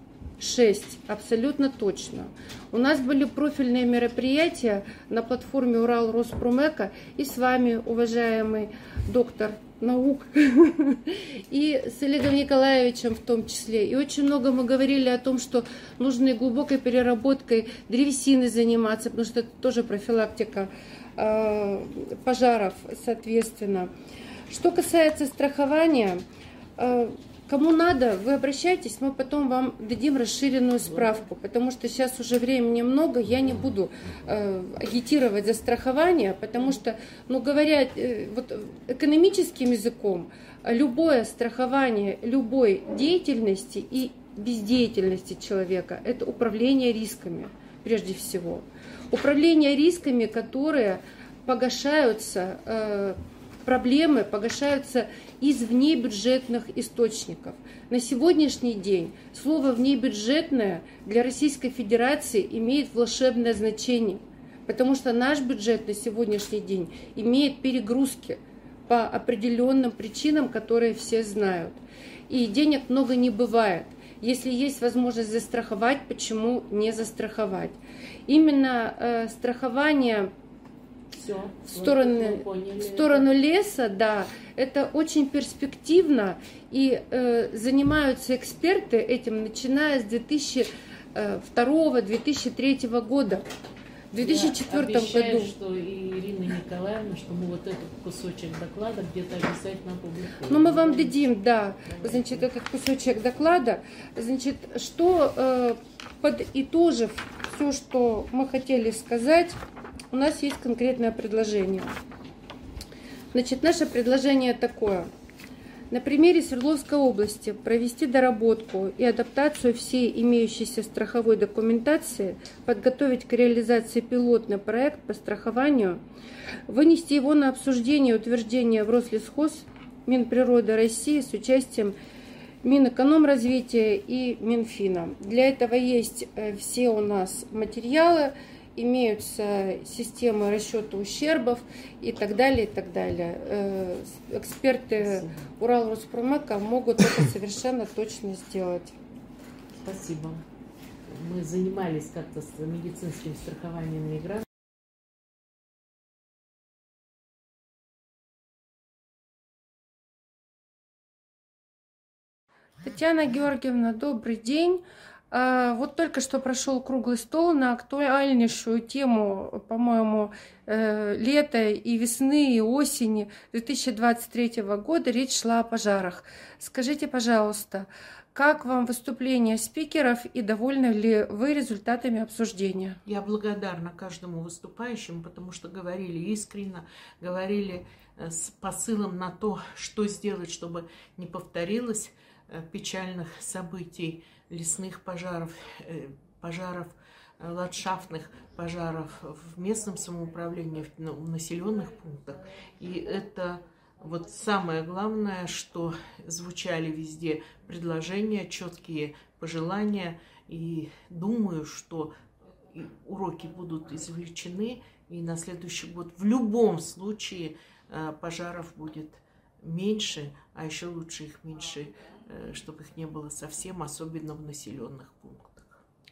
6, абсолютно точно. У нас были профильные мероприятия на платформе Урал Роспромека и с вами, уважаемый доктор наук, и с Олегом Николаевичем в том числе. И очень много мы говорили о том, что нужно глубокой переработкой древесины заниматься, потому что это тоже профилактика пожаров, соответственно. Что касается страхования, э, Кому надо, вы обращайтесь, мы потом вам дадим расширенную справку, потому что сейчас уже времени много, я не буду э, агитировать за страхование, потому что, ну говоря э, вот, экономическим языком, любое страхование любой деятельности и бездеятельности человека – это управление рисками, прежде всего. Управление рисками, которые погашаются э, проблемы погашаются из внебюджетных источников. На сегодняшний день слово «внебюджетное» для Российской Федерации имеет волшебное значение, потому что наш бюджет на сегодняшний день имеет перегрузки по определенным причинам, которые все знают. И денег много не бывает. Если есть возможность застраховать, почему не застраховать? Именно э, страхование все. В сторону, в сторону леса, да, это очень перспективно, и э, занимаются эксперты этим, начиная с 2002-2003 э, года. В 2004 Я обещаю, году. что и Ирина Николаевна, что мы вот этот кусочек доклада где-то обязательно опубликуем. Ну, мы вам дадим, да, значит, этот кусочек доклада. Значит, что, э, подытожив все, что мы хотели сказать, у нас есть конкретное предложение. Значит, наше предложение такое. На примере Свердловской области провести доработку и адаптацию всей имеющейся страховой документации, подготовить к реализации пилотный проект по страхованию, вынести его на обсуждение и утверждение в Рослесхоз Минприроды России с участием Минэкономразвития и Минфина. Для этого есть э, все у нас материалы, имеются системы расчета ущербов и так далее, и так далее. Э, эксперты Урал Роспромека могут это совершенно точно сделать. Спасибо. Мы занимались как-то с медицинским страхованием мигрантов. Татьяна Георгиевна, добрый день. А, вот только что прошел круглый стол на актуальнейшую тему, по-моему, э, лета и весны, и осени 2023 года. Речь шла о пожарах. Скажите, пожалуйста, как вам выступление спикеров и довольны ли вы результатами обсуждения? Я благодарна каждому выступающему, потому что говорили искренне, говорили э, с посылом на то, что сделать, чтобы не повторилось э, печальных событий лесных пожаров, э, пожаров э, ландшафтных пожаров в местном самоуправлении, в населенных пунктах. И это вот самое главное, что звучали везде предложения, четкие пожелания. И думаю, что уроки будут извлечены, и на следующий год в любом случае э, пожаров будет меньше, а еще лучше их меньше чтобы их не было совсем, особенно в населенных пунктах.